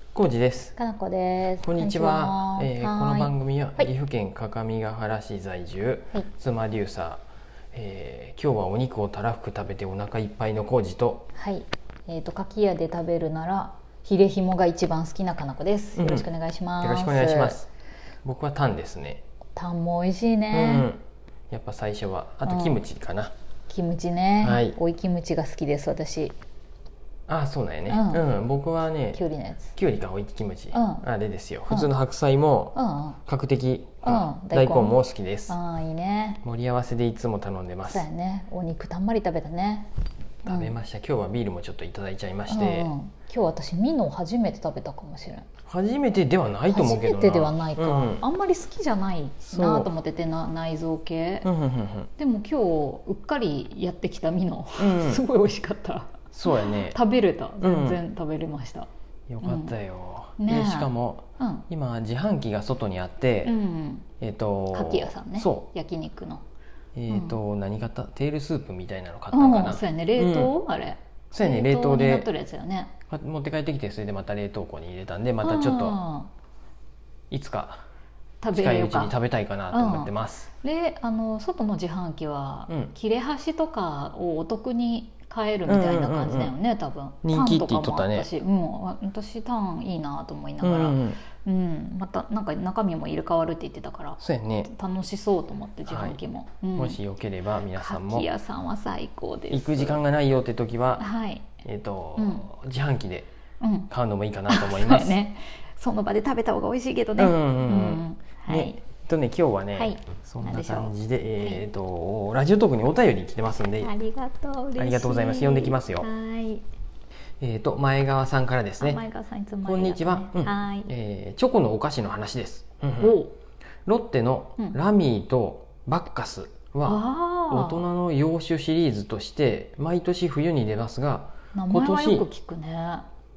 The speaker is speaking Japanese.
ー、浩二です。かなこです。こんにちは。こんにえちーはこの番組ははい岐阜県各務原市在住、はい妻デューサー、えー今日はお肉をたらふく食べてお腹いっぱいの浩二と、はい。えっ、と、かき屋で食べるなら、ひれひもが一番好きなかなこです。うんよろしくお願いします。よろしくお願いしま。す。僕はタンですね。タンも美味しいうんうねん。、やっぱ最初は、あとうんキムチかな。キムチね。はいおいキムチが好きです。私。ああ、そうなんやね。う、うん僕はねきゅ、うりのやつ。きゅうりかおいキムチ、んあれですよ。う普ん通の白菜も、うんうん。あ角的、うん大大根根も好きです。あ、いいね。盛り合わせでいつも頼んでますそう。やね。お肉たんまり食べたね。食べしました、今日はビールもちょっといただいちゃいまして、うんうん、今日私ミノを初めて食べたかもしれない。初めてではないと思初うけどめなてではないか、うんうんあんまり好きじゃないそうなと思っててな内臓系、うんうんうんでも今日うっかりやってきたミノ、うん すごい美味しかったそうやね食べれたうん全然食べれましたよかったよ、うんねでえしかもうん、今自販機が外にあって、うん、えっ、とかき屋さんねそ焼肉のうえっ、と、何買ったテールスープみたいなの買ったのかうな、んそうやね冷凍、あれそうやね冷凍になっでとるやつよね買持って帰ってきてそれでまた冷凍庫に入れたんでまたちょっとといつか食近べいよううちにか食べたいかなと思ってます、であの外の自販機は、うん切れ端とかをお得に買えるみたいな感じだよね、うん多分人気ってタ言ンっととっかたもねあったし、うん、私タンいいなと思いなうんがら、ううんんうんまたなんか中身も入れ替わるって言ってたからそうやね、楽しそうと思って自販機も、うんもしよければ皆さんかもき屋さんは最高です行く時間がないよって時ははい、えっとうん自販機でうん、買うのもいいかなと思います。そうや ねその場で食べた方が美味しいけどうね、んうんうんうんはい、ねえっとね今日はね、はいそんなんなでしょう感じでえっと、ラジオトークにお便り来てますんで、ありがとう嬉しいありがとうございます呼んできますよはいえっと前川さんからですあね。前川さんいつもあこんにりがちとうねは。うんはい、えーチョコのお菓子の話です。うんうんおロッテのうんラミーとバッカスは大あ人の洋酒シリーズとして毎年冬に出ますが、あ名前今は年よく聞くね